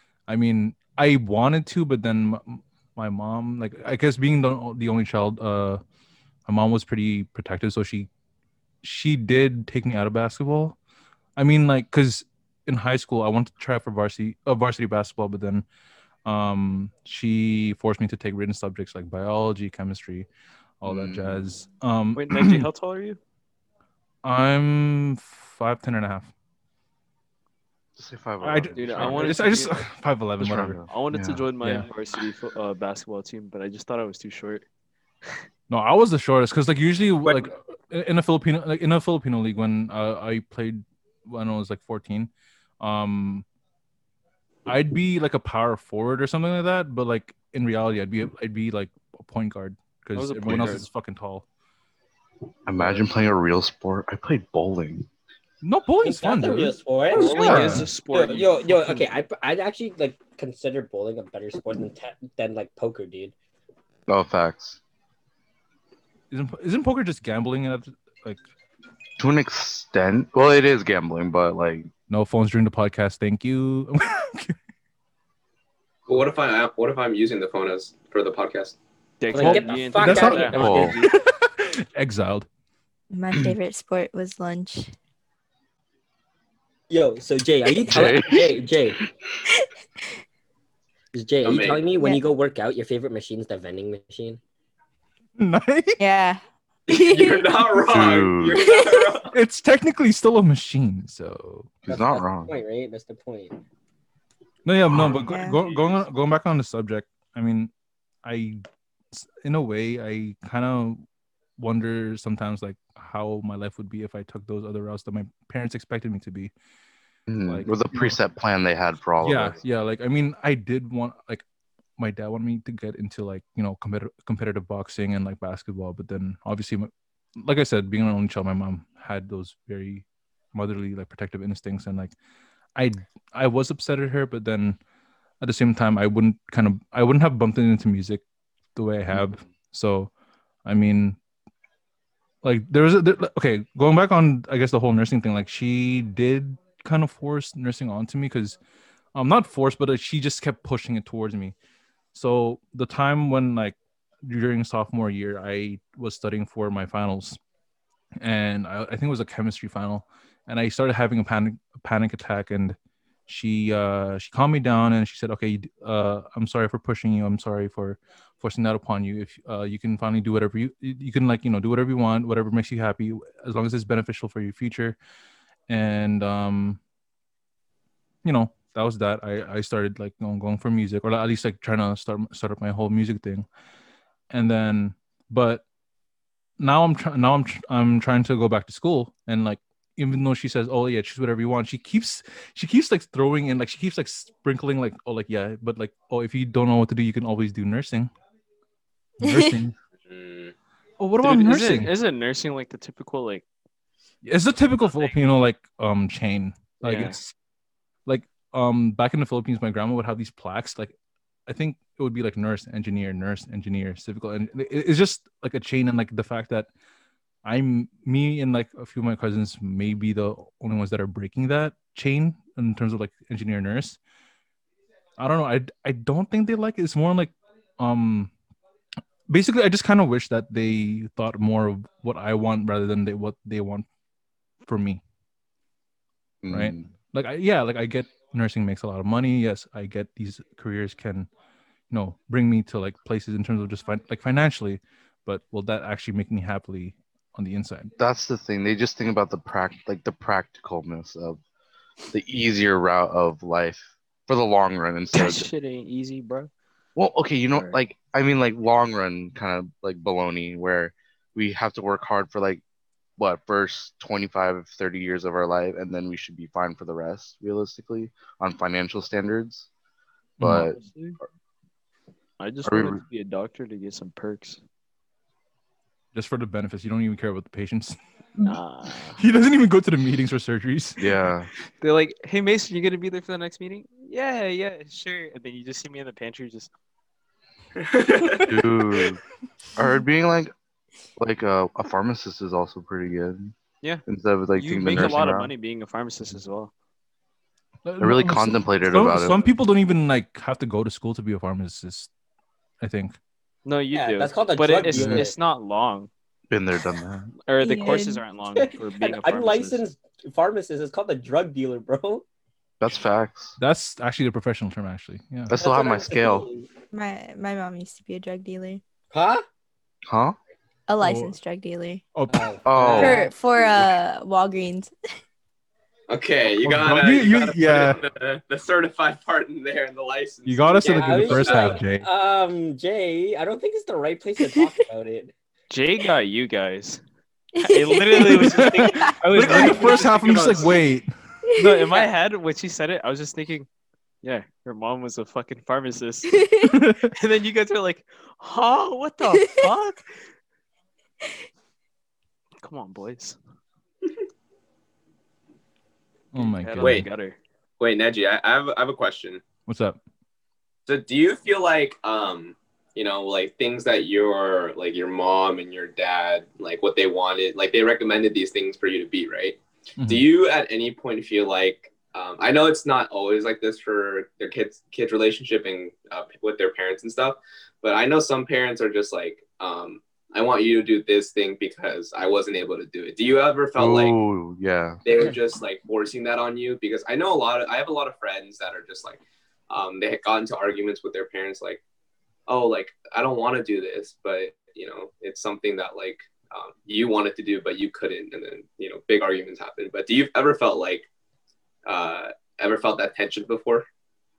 I mean, I wanted to, but then m- my mom, like, I guess being the, the only child, uh, my mom was pretty protective, so she she did take me out of basketball. I mean, like, cause in high school I wanted to try for varsity uh, varsity basketball, but then um she forced me to take written subjects like biology, chemistry, all that Mm. jazz. Um Hmm. Wait, Neji, how tall are you? I'm five ten and a half. just say five I, Dude, dude, I I wanted want to I just be- five eleven, Just round it whatever. off. I wanted to Yeah. join my yeah. varsity fo- uh, basketball team, but I just thought I was too short. No, I was the shortest because like usually But- like in a Filipino like in a Filipino league when uh, I played when I was like 14, um, I'd be like a power forward or something like that. But like in reality, I'd be a, I'd be like a point guard I because was a everyone point else guard. is fucking tall. imagine playing a real sport i played bowling No, bowling's Is that fun, the dude. real sport? Oh, Bowling yeah. is a Yo, sport. you yo, yo, fucking- okay. I I'd actually like consider bowling a better sport than te- than like poker, dude. oh facts Isn't, isn't poker just gambling? And like to an extent well it is gambling but like no phones during the podcast. Thank you. But what if I what if I'm using the phone as for the podcast? Dick, Like, get you the ain't fuck doing That's out that. of not- here. Oh. Exiled. My favorite sport was lunch. Yo, so Jay, are you telling Jay Jay? Jay, are you Amazing. telling me when Yeah. you go work out, your favorite machine is the vending machine? Nice. Yeah. You're not wrong. Dude. You're not wrong. It's technically still a machine, so he's That's- not that's wrong The point, right? That's the point. No, yeah, no, but go, Yeah. go, going on, going back on the subject, I mean, I, in a way, I kind of wonder sometimes like how my life would be if I took those other routes that my parents expected me to be. Mhm. Like, it was a you know. preset plan they had for all yeah, of us yeah. Like, I mean, I did want like my dad wanted me to get into like you know competitive competitive boxing and like basketball, but then obviously, my, like I said, being an only child, my mom had those very motherly like protective instincts, and like I I was upset at her, but then at the same time, I wouldn't kind of I wouldn't have bumped into music the way I Mm-hmm. have. So, I mean, like there was a, there, okay going back on I guess the whole nursing thing. Like she did kind of force nursing onto me because um not forced, but uh, she just kept pushing it towards me. So the time when like during sophomore year, I was studying for my finals, and I, I think it was a chemistry final, and I started having a panic panic attack, and she uh she calmed me down and she said okay you d- uh i'm sorry for pushing you i'm sorry for forcing that upon you if uh you can finally do whatever you you you can like you know do whatever you want whatever makes you happy as long as it's beneficial for your future and um you know that was that i i started like going, going for music or at least like trying to start start up my whole music thing and then but now i'm trying now i'm tr- i'm trying to go back to school and like even though she says oh yeah choose whatever you want she keeps she keeps like throwing in like she keeps like sprinkling like oh like yeah but like oh if you don't know what to do you can always do nursing nursing Mm, oh what about Dude, is nursing it, isn't nursing like the typical like it's the typical Filipino like um chain. Like Yeah. it's like um back in the Philippines, my grandma would have these plaques. Like I think it would be like nurse, engineer, nurse, engineer, civical, and it- it's just like a chain. And like the fact that I'm me and like a few of my cousins may be the only ones that are breaking that chain in terms of like engineer, nurse. I don't know. I I don't think they like it. It's more like um basically I just kind of wish that they thought more of what I want rather than they, what they want for me. Right. Mm. Like, I, yeah, like I get nursing makes a lot of money. Yes, I get these careers can, you know, bring me to like places in terms of just fin- like financially, but will that actually make me happily on the inside? That's the thing. They just think about the prac like the practicalness of the easier route of life for the long run instead that of just shit ain't easy, bro? Well, okay, you know, Or- like I mean, like long run kind of like baloney where we have to work hard for like what first 25, 30 years of our life, and then we should be fine for the rest, realistically, on financial standards. But Honestly. I just Uh, Are we- wanted to be a doctor to get some perks. Just for the benefits, you don't even care about the patients. Mm. Nah. he doesn't even go to the meetings or surgeries. yeah, They're like, hey Mason, you gonna be there for the next meeting? Yeah, yeah, sure. And then you just see me in the pantry just dude, or being like like uh, a, a pharmacist is also pretty good. Yeah. instead of like you taking make a the nursing lot of route. money being a pharmacist as well. I I really contemplated some, about Some it. people don't even like have to go to school to be a pharmacist. I think. No, you Yeah, do. that's called a but drug it's dealer. it's not long. Been there, done that. Or the Yeah. courses aren't long for being An a pharmacist. unlicensed pharmacist is called a drug dealer, bro. That's facts. That's actually the professional term. Actually, yeah. I still That's have what my I'm scale, saying. My my mom used to be a drug dealer, Huh? huh? a licensed drug dealer Oh, Oh. Oh. for for uh Walgreens. okay, you Oh, got you- you- yeah. the, the certified part in there and the license. You got us in Yeah, I uh, the, the was first just half, like, Jay. Um, Jay, I don't think it's the right place to talk about it. Jay got you guys. It literally was just thinking- I was Look at the literally first half. I'm just like, wait. no, in my head when she said it, I was just thinking, yeah, her mom was a fucking pharmacist. and then you guys were like, huh? What the fuck? Come on, boys. Oh my Head god. on the Wait. gutter. Wait, Neji, I, I, have, I have a question. What's up? So do you feel like um you know like things that your like your mom and your dad like what they wanted like they recommended these things for you to be right? Do Mhm. you at any point feel like um, I know it's not always like this for their kids kids relationship and uh, with their parents and stuff, but I know some parents are just like um, I want you to do this thing because I wasn't able to do it. Do you ever felt like Ooh, yeah. they were just like forcing that on you because I know a lot of I have a lot of friends that are just like um, they had gotten into arguments with their parents like oh like I don't want to do this but you know it's something that like um, you wanted to do but you couldn't and then you know big arguments happen but do you ever felt like uh, ever felt that tension before